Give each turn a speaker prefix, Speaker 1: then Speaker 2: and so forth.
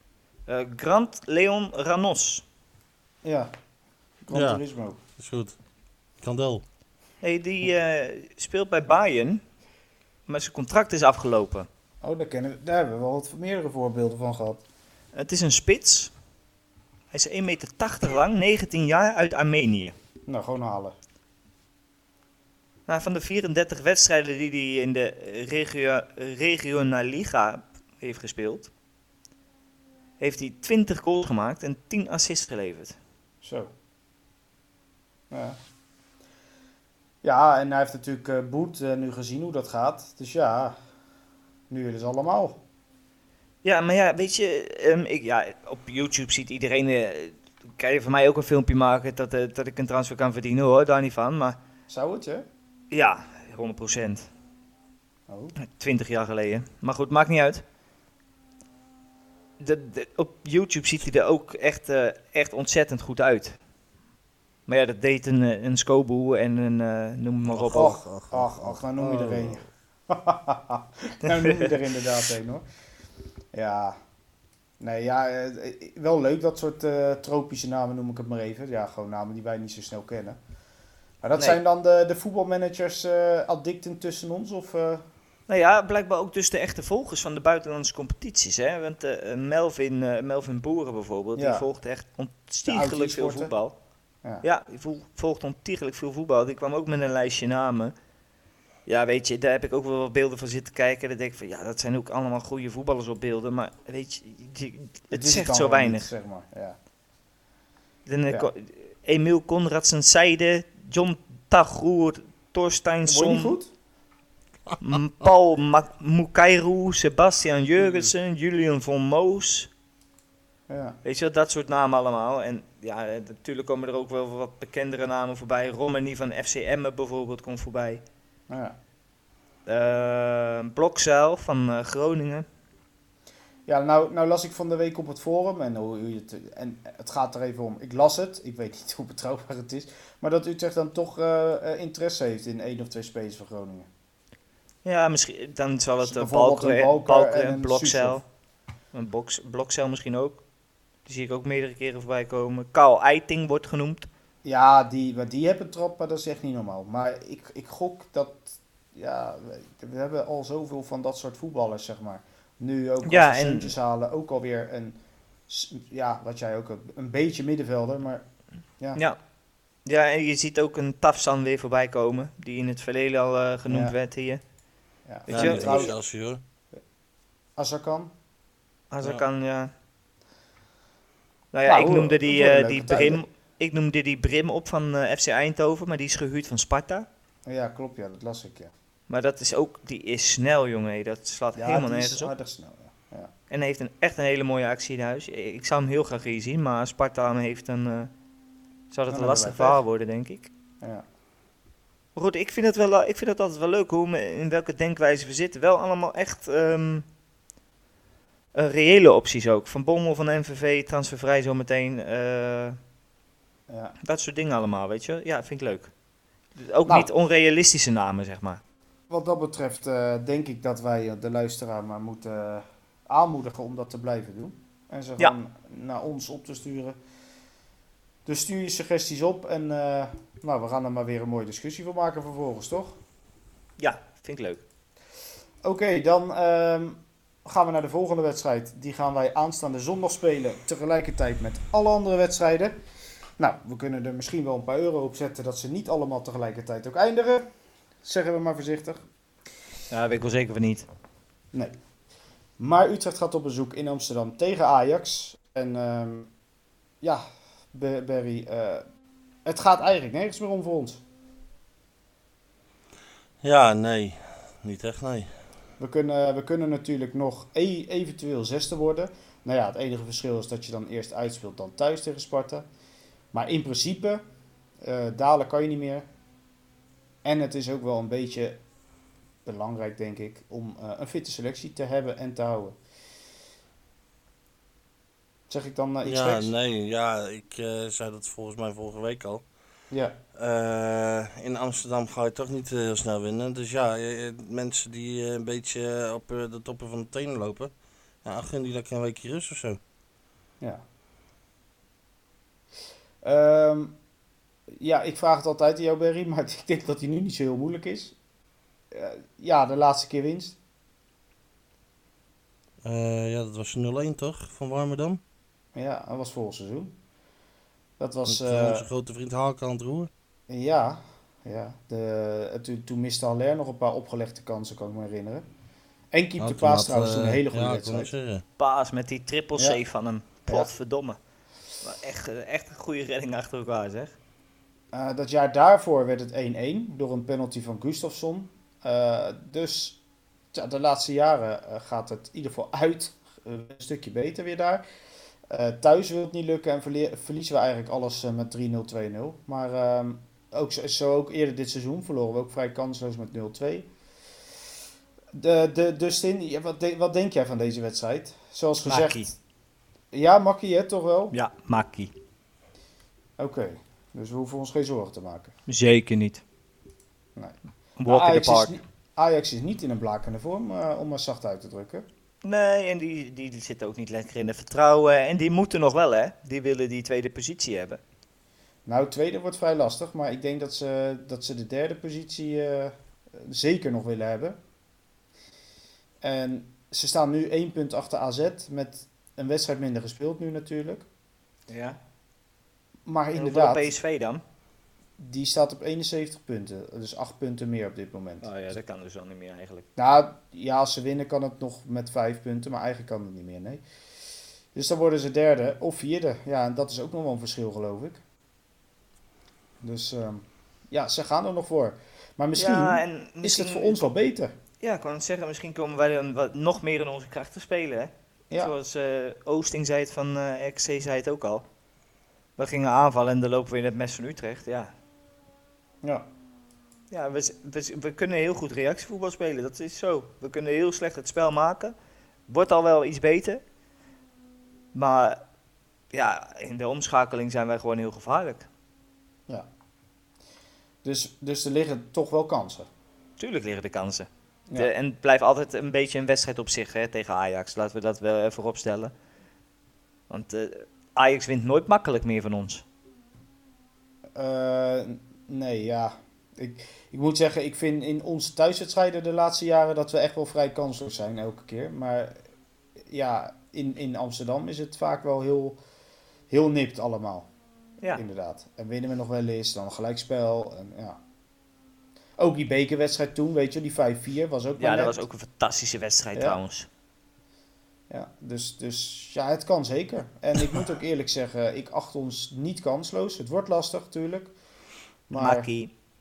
Speaker 1: Eh Grant Leon Ranos.
Speaker 2: Ja, Gran
Speaker 3: Ja.
Speaker 2: Turismo.
Speaker 3: is goed. Kandel.
Speaker 1: Hey, die eh, speelt bij Bayern, maar zijn contract is afgelopen.
Speaker 2: Oh, daar, kennen we, daar hebben we wel wat meerdere voorbeelden van gehad.
Speaker 1: Het is een spits. Hij is 1,80 meter lang, 19 jaar, uit Armenië.
Speaker 2: Nou, gewoon halen.
Speaker 1: Nou, van de 34 wedstrijden die hij in de regio Regionalliga heeft gespeeld, heeft hij 20 goals gemaakt en 10 assists geleverd.
Speaker 2: Zo. Ja. Ja, en hij heeft natuurlijk eh Boet eh, nu gezien hoe dat gaat. Dus ja, nu willen ze allemaal.
Speaker 1: Ja, maar ja, weet je, ehm, ik, ja, op YouTube ziet iedereen, eh, kan je van mij ook een filmpje maken dat, dat ik een transfer kan verdienen hoor, daar niet van. Maar
Speaker 2: Zou het, hè?
Speaker 1: ja, 100%.
Speaker 2: Oh.
Speaker 1: 20 jaar geleden. Maar goed, maakt niet uit. De, de- op YouTube ziet hij er ook echt, echt ontzettend goed uit. Maar ja, dat deed een, eh, een Skobu en een, eh, noem maar op. ook.
Speaker 2: Och, ach, ach, nou noem je er een. nou noem je er inderdaad een, hoor. Ja. Nee, ja, eh, wel leuk dat soort eh, tropische namen noem ik het maar even. Ja, gewoon namen die wij niet zo snel kennen. Maar dat
Speaker 1: Nee.
Speaker 2: zijn dan de, de voetbalmanagers eh addicten tussen ons? Of, eh,
Speaker 1: Nou ja, blijkbaar ook dus de echte volgers van de buitenlandse competities. Hè? Want eh, Melvin, eh, Melvin Boeren bijvoorbeeld,
Speaker 2: Ja.
Speaker 1: die volgt echt ontiegelijk veel voetbal.
Speaker 2: Ja.
Speaker 1: Ja, die vol- volgt ontiegelijk veel voetbal. Die kwam ook met een lijstje namen. Ja, weet je, daar heb ik ook wel wat beelden van zitten kijken. Dan denk ik van, ja, dat zijn ook allemaal goede voetballers op beelden. Maar weet je, die- het
Speaker 2: is
Speaker 1: zegt zo weinig.
Speaker 2: niet, zeg maar. Ja.
Speaker 1: Dan, eh,
Speaker 2: Ja.
Speaker 1: ko- Seide, John Tagroer, Torsteinsson,
Speaker 2: goed?
Speaker 1: M- Paul Mukairu, Sebastian Jurgensen, Julian von Moos.
Speaker 2: Ja.
Speaker 1: Weet je dat soort namen allemaal. En ja, eh, natuurlijk komen er ook wel wat bekendere namen voorbij. Romani van FC Emmen bijvoorbeeld komt voorbij.
Speaker 2: Ja.
Speaker 1: Blokzuil van eh, Groningen.
Speaker 2: Ja, nou, nou las ik van de week op het forum en, hoe, hoe het, en het gaat er even om. Ik las het, ik weet niet hoe betrouwbaar het is, maar dat Utrecht dan toch interesse heeft in één of twee spelers van Groningen.
Speaker 1: Ja, misschien, dan zal het
Speaker 2: Dus
Speaker 1: Balker,
Speaker 2: en
Speaker 1: en
Speaker 2: een
Speaker 1: box, Blokzuil misschien ook. Die zie ik ook meerdere keren voorbij komen. Karl Eiting wordt genoemd.
Speaker 2: Ja, die, maar die hebben trap, maar dat is echt niet normaal. Maar ik, ik gok dat, ja, we, we hebben al zoveel van dat soort voetballers, zeg maar. Nu ook
Speaker 1: Ja,
Speaker 2: als we
Speaker 1: en-
Speaker 2: halen, ook alweer een, ja, wat jij ook, een, een beetje middenvelder, maar ja.
Speaker 1: Ja. Ja, en je ziet ook een Tafsan weer voorbij komen, die in het verleden al eh, genoemd
Speaker 2: Ja.
Speaker 1: werd hier.
Speaker 2: ja.
Speaker 1: Weet
Speaker 3: Ja,
Speaker 1: je,
Speaker 2: trouwens. Azarkan,
Speaker 1: Als
Speaker 3: Ja.
Speaker 1: ja. Nou ja,
Speaker 2: Nou,
Speaker 1: ik
Speaker 2: hoor,
Speaker 1: noemde die, eh, die. Brim, ik noemde die Brim op van eh, FC Eindhoven, maar die is gehuurd van Sparta.
Speaker 2: ja, klopt, ja, dat las ik, ja.
Speaker 1: Maar dat is ook, die is snel, jongen. Dat slaat
Speaker 2: Ja,
Speaker 1: helemaal nergens op.
Speaker 2: aardig snel, ja. ja.
Speaker 1: En heeft een, echt een hele mooie actie in huis. Ik zou hem heel graag hier zien, maar Sparta heeft een... eh, zou dat een lastig verhaal worden, denk ik.
Speaker 2: ja.
Speaker 1: Maar goed, ik vind het, wel, ik vind het altijd wel leuk hoe we, in welke denkwijze we zitten. Wel allemaal echt ehm, eh, reële opties ook. Van Bommel, van NVV, transfervrij zometeen. eh
Speaker 2: ja.
Speaker 1: dat soort dingen allemaal, weet je. Ja, vind ik leuk. Ook
Speaker 2: Nou.
Speaker 1: niet onrealistische namen, zeg maar.
Speaker 2: Wat dat betreft eh, denk ik dat wij eh, de luisteraar maar moeten aanmoedigen om dat te blijven doen. En ze
Speaker 1: Ja.
Speaker 2: gewoon naar ons op te sturen. Dus stuur je suggesties op en nou, we gaan er maar weer een mooie discussie van maken vervolgens, toch?
Speaker 1: Ja, vind ik leuk.
Speaker 2: Oké, dan ehm, gaan we naar de volgende wedstrijd. Die gaan wij aanstaande zondag spelen, tegelijkertijd met alle andere wedstrijden. Nou, we kunnen er misschien wel een paar euro op zetten dat ze niet allemaal tegelijkertijd ook eindigen. Zeggen we maar voorzichtig.
Speaker 1: Ja, weet ik wel zeker van niet.
Speaker 2: Nee. Maar Utrecht gaat op bezoek in Amsterdam tegen Ajax. En ehm, ja, Be- Barry, eh, het gaat eigenlijk nergens meer om voor ons.
Speaker 3: Ja, nee. Niet echt, nee.
Speaker 2: We kunnen, we kunnen natuurlijk nog e- eventueel zesde worden. Nou ja, het enige verschil is dat je dan eerst uitspeelt dan thuis tegen Sparta. Maar in principe, eh, dalen kan je niet meer. En het is ook wel een beetje belangrijk, denk ik, om eh, een fitte selectie te hebben en te houden. Zeg ik dan eh, iets
Speaker 3: Ja, nee. Ja, ik zei dat volgens mij vorige week al.
Speaker 2: Ja,
Speaker 3: Eh, in Amsterdam ga je toch niet eh, heel snel winnen. Dus ja, mensen die eh, een beetje op de toppen van de tenen lopen. Ja, gun die lekker een weekje rust of zo.
Speaker 2: ja. Ehm, ja, ik vraag het altijd aan jou, Berry, maar ik denk dat die nu niet zo heel moeilijk is. Ja, de laatste keer winst.
Speaker 3: Ja, dat was 0-1 toch? Van Warmerdam?
Speaker 2: Ja, dat was vorig seizoen. Dat was,
Speaker 3: Met eh,
Speaker 2: eh,
Speaker 3: onze grote vriend het roer.
Speaker 2: ja, ja. De, eh, toen, toen miste Haller nog een paar opgelegde kansen, kan ik me herinneren. En Kiep
Speaker 3: Ja,
Speaker 2: de Paas trouwens
Speaker 3: eh,
Speaker 2: een hele goede wedstrijd.
Speaker 1: Paas met die triple C
Speaker 2: Ja.
Speaker 1: van hem. Potverdomme. Maar echt, eh, echt een goede redding achter elkaar, zeg.
Speaker 2: Eh, dat jaar daarvoor werd het 1-1 door een penalty van Gustafsson. Eh, dus ja, de laatste jaren eh, gaat het in ieder geval uit eh, een stukje beter weer daar. Eh, thuis wil het niet lukken en verlie- verliezen we eigenlijk alles eh, met 3-0, 2-0. Maar ehm, ook, zo, ook eerder dit seizoen verloren we ook vrij kansloos met 0-2. De, de, ja, wat, de- wat denk jij van deze wedstrijd? Zoals gezegd.
Speaker 1: Makkie.
Speaker 2: Ja, makkie hè, toch wel?
Speaker 1: Ja, Makkie.
Speaker 2: Oké, dus we hoeven ons geen zorgen te maken.
Speaker 1: Zeker niet.
Speaker 2: Nee.
Speaker 1: Walk in the
Speaker 2: Ajax,
Speaker 1: park.
Speaker 2: Is, niet- Ajax is niet in een blakende vorm, eh, om maar zacht uit te drukken.
Speaker 1: Nee, en die, die zitten ook niet lekker in het vertrouwen. En die moeten nog wel, hè. Die willen die tweede positie hebben.
Speaker 2: Nou, tweede wordt vrij lastig, maar ik denk dat ze, dat ze de derde positie eh, zeker nog willen hebben. En ze staan nu één punt achter AZ, met een wedstrijd minder gespeeld nu natuurlijk.
Speaker 1: Ja.
Speaker 2: Maar
Speaker 1: En
Speaker 2: inderdaad,
Speaker 1: PSV dan?
Speaker 2: Die staat op 71 punten, dus 8 punten meer op dit moment.
Speaker 1: Oh ja, dat kan dus al niet meer eigenlijk.
Speaker 2: Nou, ja, als ze winnen kan het nog met vijf punten, maar eigenlijk kan het niet meer, nee. Dus dan worden ze derde of vierde. Ja, en dat is ook nog wel een verschil, geloof ik. Dus ehm, ja, ze gaan er nog voor. Maar misschien
Speaker 1: ja, en
Speaker 2: is
Speaker 1: misschien-
Speaker 2: het voor ons wel beter.
Speaker 1: Ja, ik wou net zeggen, misschien komen wij dan wat, nog meer in onze kracht te spelen, hè.
Speaker 2: Ja,
Speaker 1: Zoals eh, Oosting zei het van eh XC zei het ook al. We gingen aanvallen en dan lopen we in het mes van Utrecht, ja.
Speaker 2: Ja.
Speaker 1: Ja, we, we, we kunnen heel goed reactievoetbal spelen, dat is zo. We kunnen heel slecht het spel maken. Wordt al wel iets beter. Maar ja, in de omschakeling zijn wij gewoon heel gevaarlijk.
Speaker 2: Dus, dus er liggen toch wel kansen.
Speaker 1: Tuurlijk liggen de kansen.
Speaker 2: Ja.
Speaker 1: De- en het blijft altijd een beetje een wedstrijd op zich hè, tegen Ajax. Laten we dat wel even opstellen. Want eh, Ajax wint nooit makkelijk meer van ons.
Speaker 2: Eh, nee, ja. Ik, ik moet zeggen, ik vind in onze thuiswedstrijden de laatste jaren dat we echt wel vrij kansloos zijn elke keer. Maar ja, in, in Amsterdam is het vaak wel heel, heel nipt allemaal.
Speaker 1: Ja.
Speaker 2: Inderdaad. En winnen we nog wel eens, dan gelijkspel. En, ja. Ook die bekerwedstrijd toen, weet je, die 5-4 was ook wel
Speaker 1: ja, dat
Speaker 2: net.
Speaker 1: was ook een fantastische wedstrijd
Speaker 2: Ja.
Speaker 1: trouwens.
Speaker 2: Ja, dus, dus ja, het kan zeker. En ik moet ook eerlijk zeggen, ik acht ons niet kansloos. Het wordt lastig natuurlijk. Maar
Speaker 1: Makkie.